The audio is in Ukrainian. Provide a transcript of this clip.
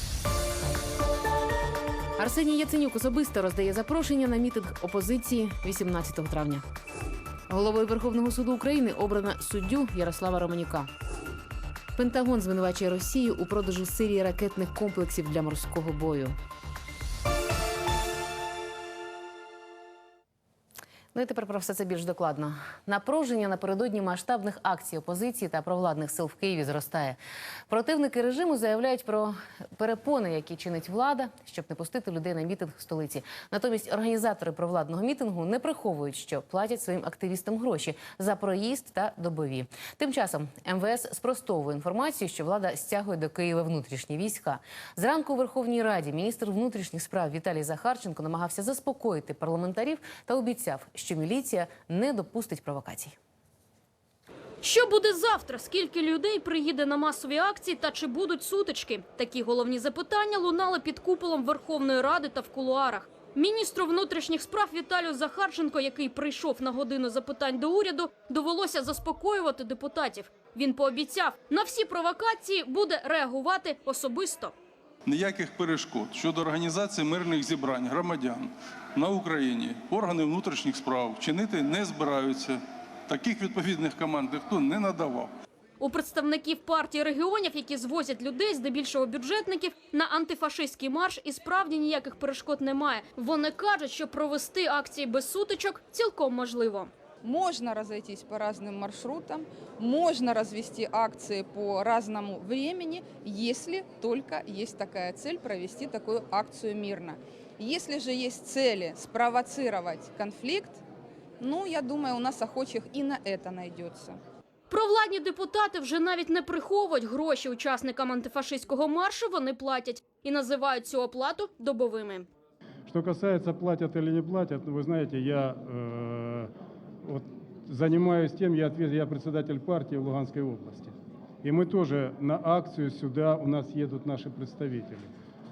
Арсеній Яценюк особисто роздає запрошення на мітинг опозиції 18 травня. Головою Верховного суду України обрана суддю Ярослава Романюка. Пентагон звинувачує Росію у продажу Сирії ракетних комплексів для морського бою. Ну і тепер про все це більш докладно. Напруження напередодні масштабних акцій опозиції та провладних сил в Києві зростає. Противники режиму заявляють про перепони, які чинить влада, щоб не пустити людей на мітинг в столиці. Натомість організатори провладного мітингу не приховують, що платять своїм активістам гроші за проїзд та добові. Тим часом МВС спростовує інформацію, що влада стягує до Києва внутрішні війська. Зранку у Верховній Раді міністр внутрішніх справ Віталій Захарченко намагався заспокоїти парламентарів та обіцяв, що міліція не допустить провокацій. Що буде завтра? Скільки людей приїде на масові акції та чи будуть сутички? Такі головні запитання лунали під куполом Верховної Ради та в кулуарах. Міністру внутрішніх справ Віталію Захарченко, який прийшов на годину запитань до уряду, довелося заспокоювати депутатів. Він пообіцяв, на всі провокації буде реагувати особисто. Ніяких перешкод щодо організації мирних зібрань громадян на Україні органи внутрішніх справ чинити не збираються. Таких відповідних команд ніхто не надавав. У представників партії регіонів, які звозять людей, здебільшого бюджетників, на антифашистський марш і справді ніяких перешкод немає. Вони кажуть, що провести акції без сутичок цілком можливо. Можно разойтись по разным маршрутам, можно развести акции по разному времени, если только есть такая цель провести такую акцию мирно. Если же есть цели спровоцировать конфликт, ну, я думаю, у нас охочих и на это найдется. Провладні депутати вже навіть не приховують гроші учасникам антифашистського маршу. Вони платять і називають цю оплату добовими. Що касается платять чи не платят, ви знаєте, я э, занимаюсь тем, я, ответ, я председатель партии в Луганской области. И мы тоже на акцию сюда у нас едут наши представители.